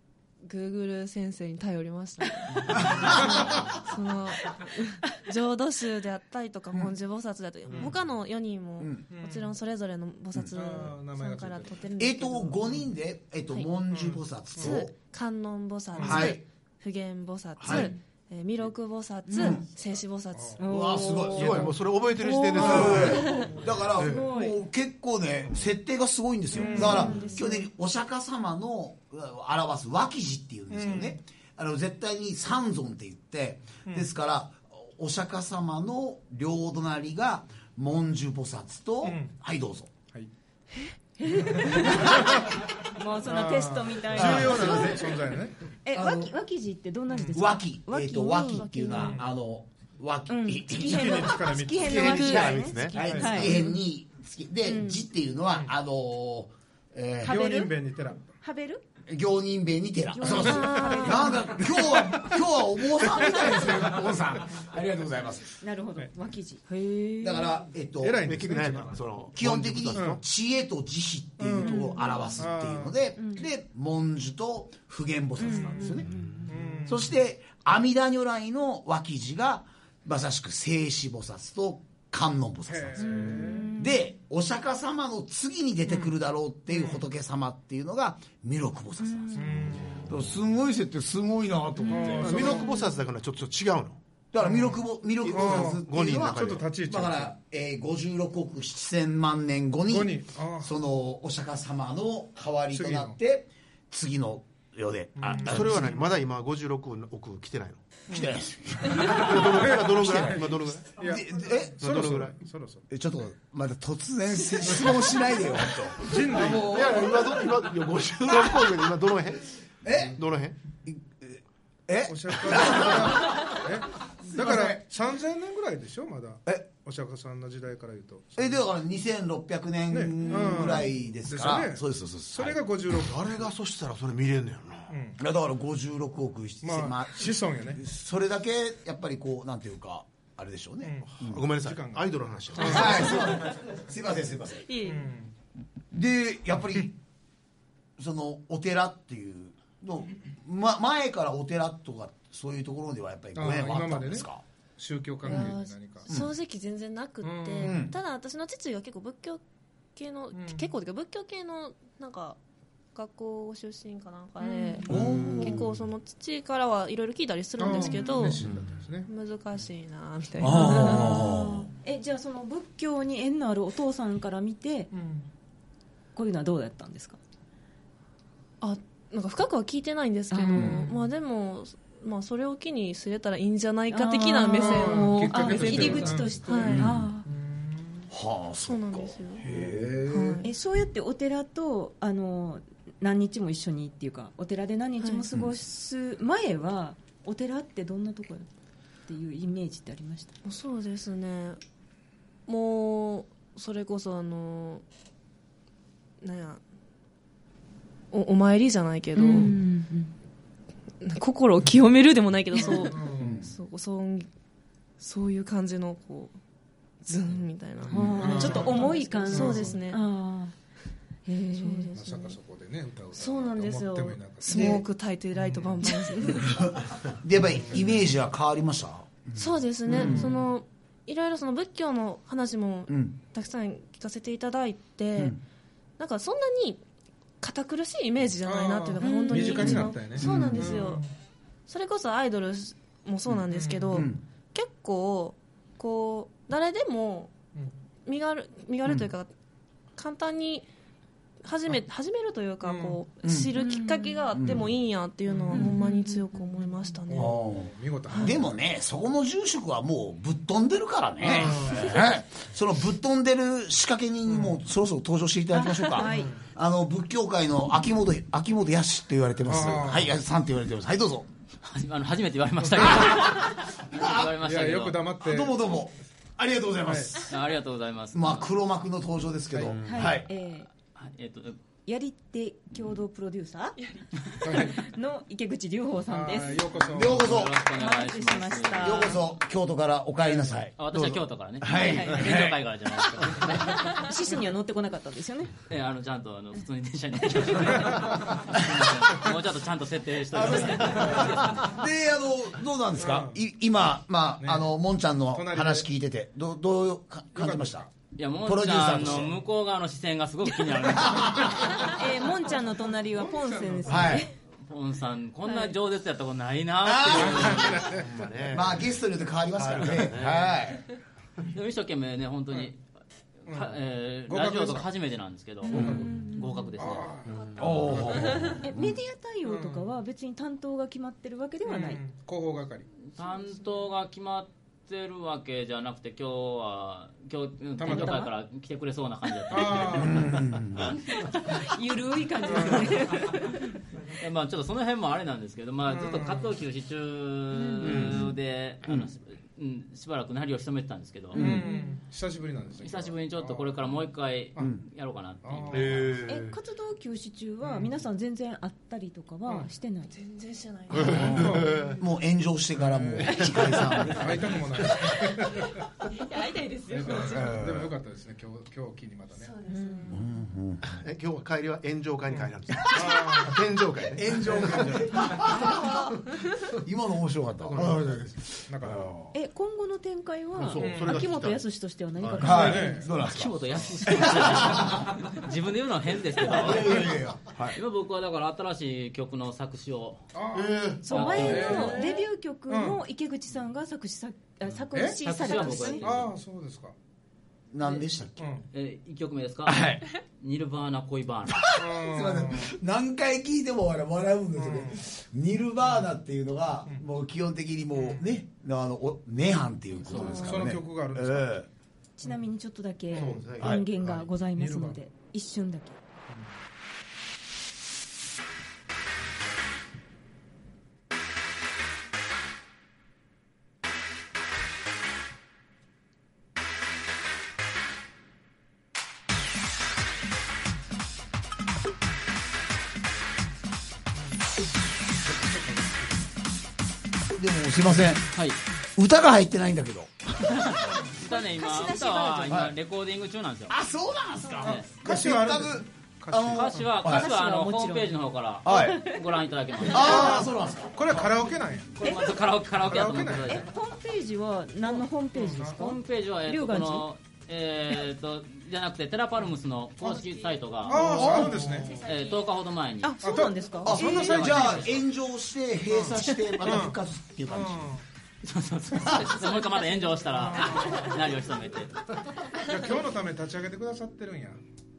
グーグル先生に頼り ました、ね、その浄土宗であったりとか文殊菩薩であったり、他の4人も、もちろんそれぞれの菩薩さんから取ってるんでえすっけど、と5人で、えっとはい文殊菩薩と、観音菩薩、はい普賢菩薩、はいえー弥勒菩薩、静止菩薩、うわすごいすごいすごいももううそれ覚えてる時点ですだからすもごいう結構ね設定がすごいんですよだから今日ねお釈迦様のを表す和記字っていうんですよね、あの絶対に三尊って言ってですからお釈迦様の両隣が文殊菩薩と、んはいどうぞ はいもうそのテストみたい重な要な存在のねえあの和記和記字ってどんなんですか和記えっ、と和記っていうのは、あの和記、うんい月変の月から三つ月変の和記月だ変ねの月はい、はい月辺に月で、字っていうのは、あのーえー食両べる人弁に寺ハベル行人弁に寺そうそうあなんか今日は今日はお坊さんみたいですねお坊さんありがとうございますーなるほど和記字へーだからえっと偉いね結局何やったその基本的うんに知恵と慈悲っていうところを表すっていうので、で文殊と普賢菩薩なんですよね、そして阿弥陀如来の脇字がまさしく静止菩薩と観音菩薩なんですよでお釈迦様の次に出てくるだろうっていう仏様っていうのが弥勒菩薩なんですよ、すごい設定すごいなと思って、弥勒菩薩だからちょっと違うのだから弥勒菩弥勒菩薩っていうのはうんちょっと立ち位置だから、えー、56億7000万年後に後にああそのお釈迦様の代わりとなって次の世で、ああそれは何まだ今56億来てないの来てないですどのぐらい今どのぐらいいやでえそどろそのぐらろいそろそろえちょっとまだ突然質問しないで よ人類いや今ど今いや56億で今どの辺えどの辺えお釈迦さんえだかすいませらん3000年ぐらいでしょまだえお釈迦さんの時代から言うとえだから2600年ぐらいですから、ねうんそうですそうですそれがはい56誰がそしたらそれ見れんのやろな、いやだから56億7000万、まあ子孫やねそれだけやっぱりこうなんていうかあれでしょうね、あごめんなさい時間がアイドルの話だはい すいませんすいませんすいませんいいでやっぱりそのお寺っていうの、ま、前からお寺とかそういうところではやっぱりご縁はあったんですか宗教関い係やで何ーか正直全然なくって、うんただ私の父が結構仏教系の、結構てか仏教系のなんか学校出身かなんかで、結構その父からはいろいろ聞いたりするんですけど、熱心だったんですね難しいなみたいなあえじゃあその仏教に縁のあるお父さんから見てこういうのはどうだったんですかあなんか深くは聞いてないんですけど、うんまあでも、まあ、それを機に据えたらいいんじゃないか的な目線をあーきっかあけとして入り口として、はいあーはあそそうっなかんですよへはいえそうやってお寺とあの何日も一緒にっていうかお寺で何日も過ごす前は、お寺ってどんなとこやっていうイメージってありましたそうですねもうそれこそあのなんやおお参りじゃないけど、心を清めるでもないけどそうそうそうそういう感じのこうズンみたいな、あーちょっと重い感じそうですねあーへーそうでますさねかそこでね歌を歌とそうなんですよ思ってもいなかったスモーク焚いてライトバンバンするでやっぱりイメージは変わりましたそうですね、そのいろいろその仏教の話もうんたくさん聞かせていただいて、なんかそんなに堅苦しいイメージじゃないなっていうのがあー本当に身一近番になったよねそうなんですよ、それこそアイドルもそうなんですけど、ん結構こう誰でも身軽身軽というか、簡単に始め始めるというか、こう知るきっかけがあってもいいんやっていうのはほんまに強く思いましたね、見事でもねそこの住職はもうぶっ飛んでるからね、ねそのぶっ飛んでる仕掛け人にもうそろそろ登場していただきましょうか、はいあの仏教界の秋元秋元康って言われてますあーはいさんって言われてますはいどうぞはじあ の初めて言われましたけど初めて言われまいしたやけどよく黙っあてどうもどうもありがとうございます、あありがとうございます、まあ黒幕の登場ですけど、はい、はい、えはいえっとーやり手共同プロデューサはいーの池口隆法さんであすーようこそようこそよよろしくお願いおしま待ちすしてましたうこそ京都からお帰りなさいあ私は京都からねはい勉強会からじゃないですけど獅子には乗ってこなかったんです よねえあのちゃんとあの普通に電車に乗ってきましたもうちょっとちゃんと設定しております であのどうなんですか、い今まあ、あのもんちゃんの隣で話聞いててどうどうか感じましたいやもプロうデちューサゃーんとしての向こう側の視線がすごく気になるんですよえー、もんちゃんの隣はポンセンですね、はいポンさんこんな饒舌やったことないなーっていうまあねまあゲストによって変わりますからねはいでも一生懸命ね本当に、かえー合格ラジオとですかか初めてなんですけど、合格ですねおーえメディア対応とかは別に担当が決まってるわけではない、うん広報係担当が決まってるわけじゃなくて今日は今日うんた天また女ま会から来てくれそうな感じだったんですあー ゆるい感じですよねけどまあちょっとその辺もあれなんですけどまあうんずっと活動休止中で、あのしうん、しばらくなりを潜めてたんですけど、うん久しぶりなんですよ久しぶりにちょっとこれからもう一回やろうかなっていう、ええ活動休止中は皆さん全然会ったりとかはしてない、全然してないもう炎上してからもう光さん会いたくもない会いたいですよでもよかったですね今日今日を機にまたねそうですねえ今日は帰りは炎上会に帰らん です天上会ね炎上感じ今の面白かったなんかえ今後の展開はそうそれが聞きたい秋元康としては何か考はえてるんでいすどうなんです秋か元康 自分で言うのは変ですけどいやいやいや今僕はだから新しい曲の作詞をあえーーそうあ前そうのデビュー曲も池口さんが作詞さあ作詞されたんですねえあーそうですか何でしたっけうんえ1曲目ですか、はい、ニルバーナ恋バーナすいません何回聞いても笑笑うんですけど、ニルバーナっていうのが、もう基本的にもうね、あのお涅槃っていうことですからねその曲があるんですかえちなみにちょっとだけそうですね音源がございますので、は一瞬だけえでもすいませんはい歌が入ってないんだけど歌ね今歌詞なし歌はバージョン今はいレコーディング中なんですよあそうなんですかね歌詞はあるんです歌詞あの歌詞ははい歌詞はあの歌詞はもちろんホームページの方からはいご覧いただけますああそうなんですかこれはカラオケなんやこれまたカラオケカラオケやと思ってくださえいホームページは何のホームページですかホームページはえっ龍眼とこ寺のえーっとじゃなくてテラパルムスの公式サイトが、あああるんですねえー、10日ほど前にあそうなんですかあそんなえーさじゃあ炎上して閉鎖してまた復活っていう感じ、そうそうそうそうもう一回また炎上したらなりを潜めてじゃあ今日のため立ち上げてくださってるんや